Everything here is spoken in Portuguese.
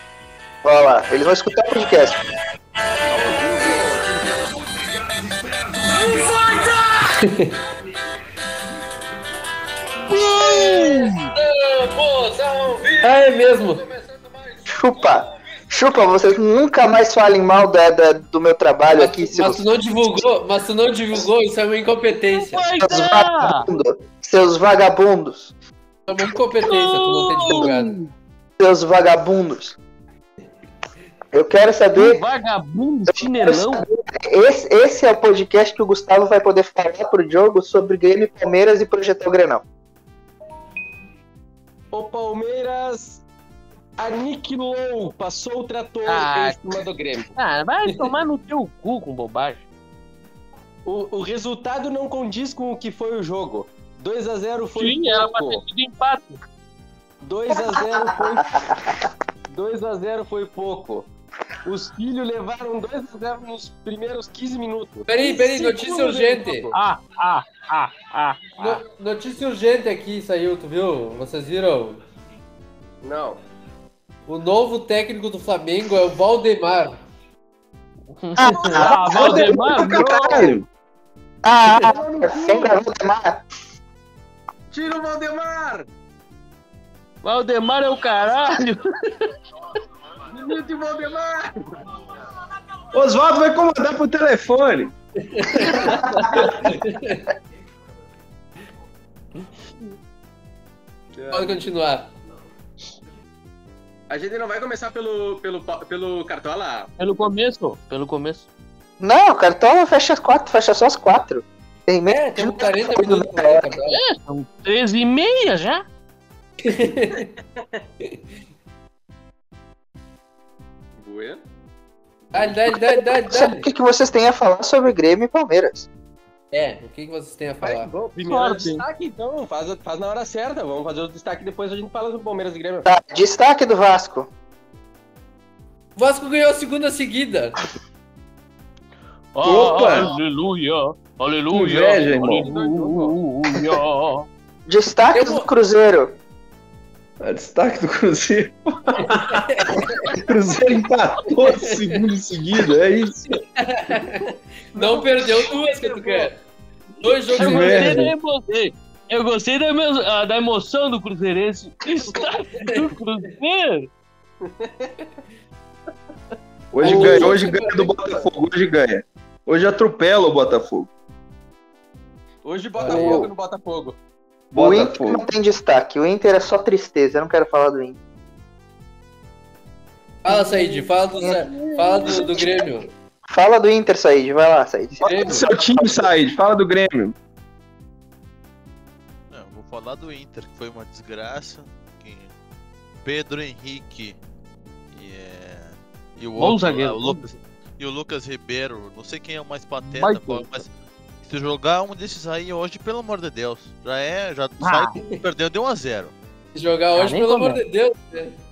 Olha lá, eles vão escutar o podcast. Estamos ao vivo! É mesmo! Chupa! Chupa, vocês nunca mais falem mal da, da- do meu trabalho aqui, Mas, mas seus tu não divulgou, mas tu não divulgou, isso é uma incompetência. tá. seus vagabundos. Seus vagabundos. É uma incompetência tu não ter divulgado. seus vagabundos. Eu quero saber. Vagabundo, quero chinelão. saber- Esse, esse é o podcast que o Gustavo vai poder falar pro Diogo sobre Grêmio e Palmeiras e projetar o Grenal. O Palmeiras aniquilou, passou o trator Ah, em cima do Grêmio. Ah, vai tomar no teu cu com bobagem. O, o resultado não condiz com o que foi o jogo. 2x0 foi Sim, era pra ter pouco. sido empate. 2x0 foi. 2x0 foi pouco. Os filhos levaram 2x0 nos primeiros 15 minutos. Peraí, peraí, Segundo notícia do urgente. jogo. Ah, ah, ah, ah. ah. No- notícia urgente aqui saiu, tu viu? Vocês viram? Não. O novo técnico do Flamengo é o Valdemar. Ah, Valdemar, não. Ah, sem Valdemar. Tira o Valdemar! Valdemar é o caralho. Minuto o Valdemar! Oswaldo vai comandar pro telefone. Pode continuar. A gente não vai começar pelo, pelo, pa- pelo Cartola? Pelo começo, pelo começo. Não, cartola fecha as quatro, fecha só as quatro. Tem medo. É, temos 40 minutos pra falar, cara. É, são três e meia já. Bueno. Dale, dale, dale, dale, Sabe o dale. que, que vocês têm a falar sobre Grêmio e Palmeiras? É, o que, que vocês têm a falar? Primeiro Sorte, o destaque, então. Faz, faz na hora certa. Vamos fazer o destaque depois a gente fala do Palmeiras e Grêmio. Tá, destaque do Vasco. O Vasco ganhou a segunda seguida. Opa! Aleluia, aleluia, Inveja, irmão. aleluia. Destaque Eu do vou- Cruzeiro. Ah, Destaque do Cruzeiro. O Cruzeiro empatou segundo em seguida, é isso. Não perdeu duas que tu quer. Dois jogos Eu Que gostei merda. da emoção. Eu gostei da, emo- ah, da emoção do Cruzeirense. Está do Cruzeiro. Hoje O- ganha, hoje ganha do Botafogo, hoje ganha. Hoje atropela o Botafogo. Hoje Valeu. Botafogo no Botafogo. O Inter Botafogo. não tem destaque. O Inter é só tristeza. Eu não quero falar do Inter. Fala, Said, fala do, fala do, do Grêmio. Fala do Inter, Said. Vai lá, Said. Fala do seu time, Said. Fala do Grêmio. Não, eu vou falar do Inter, que foi uma desgraça. que Pedro Henrique e, é, e o Bom outro lá, zagueiro. o Lucas, e o Lucas Ribeiro. Não sei quem é o mais pateta, Baita. qual- mas se jogar um desses aí hoje, pelo amor de Deus, já é, Ah. já sai com- perdeu de 1 a 0 Se Jogar hoje, nem pelo amor começa. de Deus.